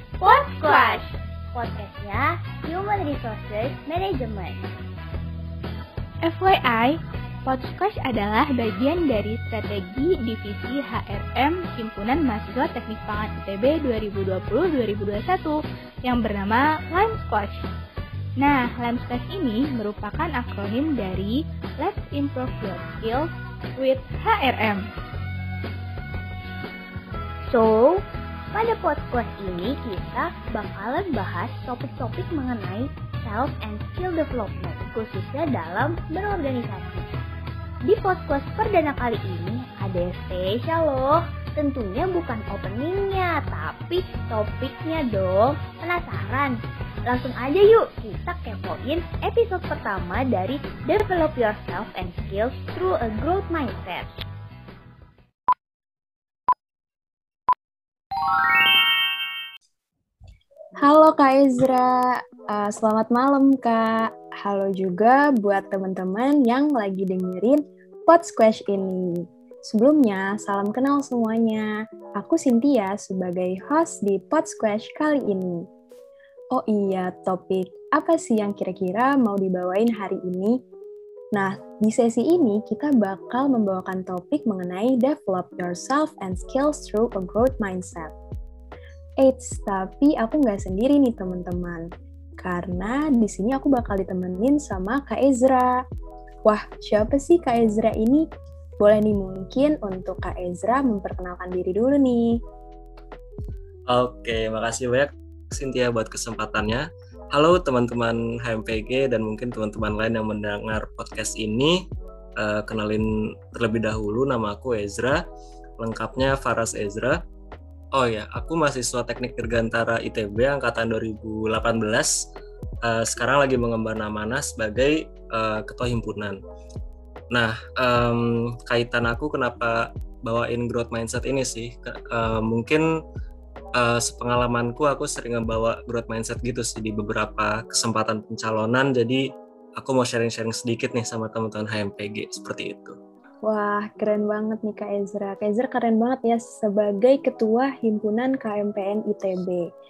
Podcast Podcastnya Human Resources Management. FYI, Podcast adalah bagian dari strategi divisi HRM Himpunan Mahasiswa Teknik Pangan ITB 2020-2021 yang bernama Lime Squash. Nah, Lime Squash ini merupakan akronim dari Let's Improve Your Skills with HRM. So, pada podcast ini kita bakalan bahas topik-topik mengenai self and skill development, khususnya dalam berorganisasi. Di podcast perdana kali ini ada yang spesial loh. Tentunya bukan openingnya, tapi topiknya dong. Penasaran? Langsung aja yuk kita kepoin episode pertama dari Develop Yourself and Skills Through a Growth Mindset. Halo Kak Ezra, uh, selamat malam Kak. Halo juga buat teman-teman yang lagi dengerin Podsquash ini. Sebelumnya, salam kenal semuanya. Aku Cynthia sebagai host di Podsquash kali ini. Oh iya, topik apa sih yang kira-kira mau dibawain hari ini? Nah, di sesi ini kita bakal membawakan topik mengenai develop yourself and skills through a growth mindset. Eits, tapi aku nggak sendiri nih teman-teman. Karena di sini aku bakal ditemenin sama Kak Ezra. Wah, siapa sih Kak Ezra ini? Boleh nih mungkin untuk Kak Ezra memperkenalkan diri dulu nih. Oke, makasih banyak Cynthia buat kesempatannya. Halo teman-teman HMPG dan mungkin teman-teman lain yang mendengar podcast ini. Uh, kenalin terlebih dahulu nama aku Ezra, lengkapnya Faras Ezra Oh ya, aku mahasiswa Teknik Dirgantara ITB angkatan 2018. Uh, sekarang lagi mengemban amanah sebagai uh, ketua himpunan. Nah, um, kaitan aku kenapa bawain growth mindset ini sih, uh, mungkin uh, sepengalamanku aku sering ngebawa growth mindset gitu sih di beberapa kesempatan pencalonan. Jadi aku mau sharing-sharing sedikit nih sama teman-teman HMPG seperti itu. Wah, keren banget nih Kak Ezra. Kak Ezra keren banget ya sebagai Ketua Himpunan KMPN ITB.